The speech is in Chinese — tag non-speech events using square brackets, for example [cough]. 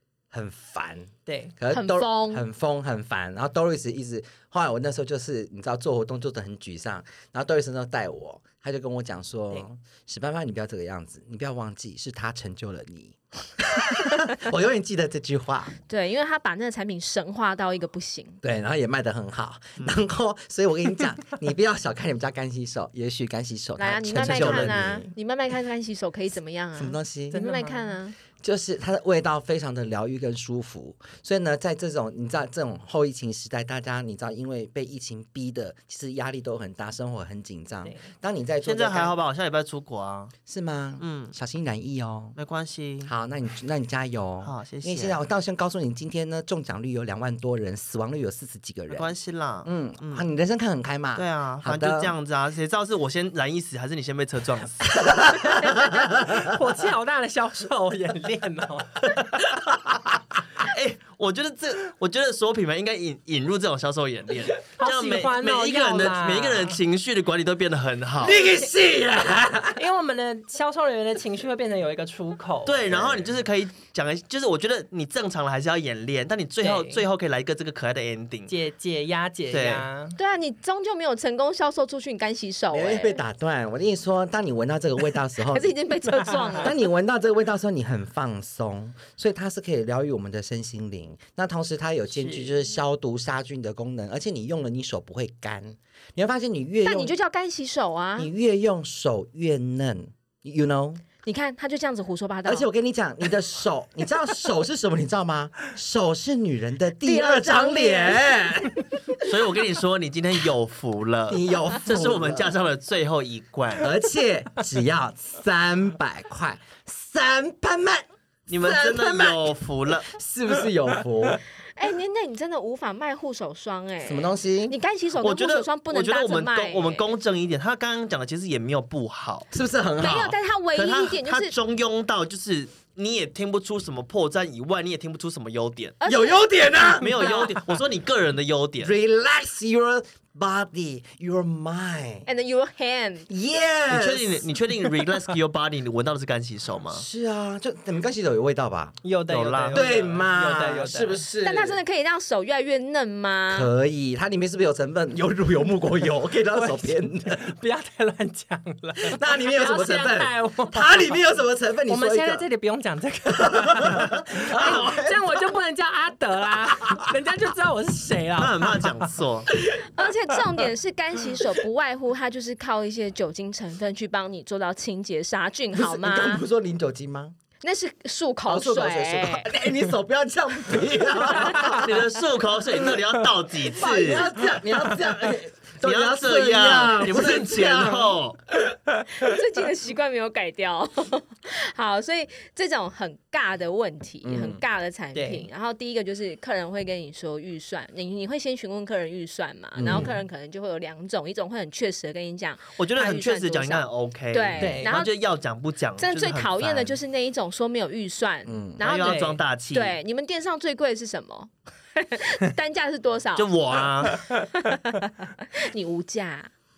很烦，对，可是很 Dor- 疯很疯很烦。然后 Doris 一直，后来我那时候就是你知道做活动做的很沮丧，然后 Doris 那时候带我，他就跟我讲对说：“史班班，你不要这个样子，你不要忘记是他成就了你。” [laughs] 我永远记得这句话，对，因为他把那个产品神化到一个不行，对，然后也卖得很好，嗯然后，所以我跟你讲，你不要小看你们家干洗手，也许干洗手来啊，它你哦成慢慢就看啊了你，你慢慢看干洗手可以怎么样啊？什么东西你？慢慢真的吗看啊，就是它的味道非常的疗愈跟舒服，所以呢，在这种你知道这种后疫情时代，大家你知道因为被疫情逼的，其实压力都很大，生活很紧张对。当你在做现这在个还好吧？我下礼拜出国啊，是吗？嗯，小心染疫哦。没关系。好，那你那你加油。哦好谢谢因为现在我到先告诉你，今天呢中奖率有两万多人，死亡率有四十几个没人。关系啦，嗯，啊，你人生看很开嘛。对啊，好反的正就这样子啊，谁知道是我先燃一死，还是你先被车撞死？火气好大的销售演练 [laughs] 哦。 [laughs] 哎、我觉得这，我觉得所有品牌应该引引入这种销售演 [laughs] 练，好这样每喜欢哦每一个人要的啦每一个人的情绪的管理都变得很 [laughs] 好。你个戏啊！因为我们的销售人员的情绪会变成有一个出口。对，然后你就是可以讲，就是我觉得你正常的还是要演练，但你最后对最后可以来一个这个可爱的 ending。解解压解压，对啊，你终究没有成功销售出去你干洗手、 [laughs] 我欸，会被打断。我跟你说，当你闻到这个味道的时 [laughs] 候还，是已经被车撞 [laughs] 了。当你闻到这个味道的时候，你很放松，所以它是可以疗愈我们的身心灵。那同时它有兼具就是消毒杀菌的功能，而且你用了你手不会干，你会发现你越但用你就叫干洗手啊！你你越用手越嫩。You know，看他就这样子胡说八道，而且我跟你讲，你的手，你知道手是什么？你知道 [laughs] 吗？手是女人的第二张脸。所以我跟你说，你今天有福 [laughs] 了，你有福了这是我们驾照的最后一罐。而且只要三百块，三百万，你们真的有福了，是不是有福？ [laughs] 哎、那那你真的无法卖护手霜哎、什么东西你？干洗手我跟觉护得手霜不我能觉得搭我着们卖、公欸。我们公正一点，他刚刚讲的其实也没有不好，是不是很没好？有，但他唯可是他一一点就他是中庸到就是你也听不出什么破绽以外，你也听不出什么优点，而且有优点啊 [laughs] 没有优点。我说你个人的优点， ！Relax your body, your mind. and your hand，你 Yes，确定你你确定 relax your body，你闻到的是干洗手吗？是啊，就你们干洗手有味道吧？有的有有啦的，有的对嘛？有的有的，是不？是？但它真的可以让手越来越嫩吗？可以，它里面是不是有成分？有乳油木果油，可以让手变嫩。不要再乱讲了。 [laughs] 那里面有什么成不要伤害我分？它里面有什么成分？你我们说一现在在这个。里不用讲 [laughs] 这个，哎这样我就不能叫阿德啦，人家就知道我是谁啊他 [laughs] 了。很怕讲 [laughs] 错，而且重点是干洗手不外乎它就是靠一些酒精成分去帮你做到清洁杀菌，好你刚吗不？是说零酒精吗？那是漱好哦哦口漱口水，漱口。哎，你手不要这样比 [laughs] 啊！你的漱口水到底要倒几次？你要这样，你要这样，哎你要这样，你不是前。后。 [laughs] 最近的习惯没有改掉。 [laughs] 好，所以这种很尬的问题，嗯很尬的产品对，然后第一个就是客人会跟你说预算，你你会先询问客人预算嘛，嗯然后客人可能就会有两种，一种会很确实的跟你讲，我觉得很确实他讲预算多少应该很 OK，对对然然后后就要讲不讲，真的最很讨厌的烦就是那一种说没有预算，嗯然后又你要装大气，，对你们电商最贵的是什么？ [laughs] 单价是多少？就我啊， [laughs] 你无价，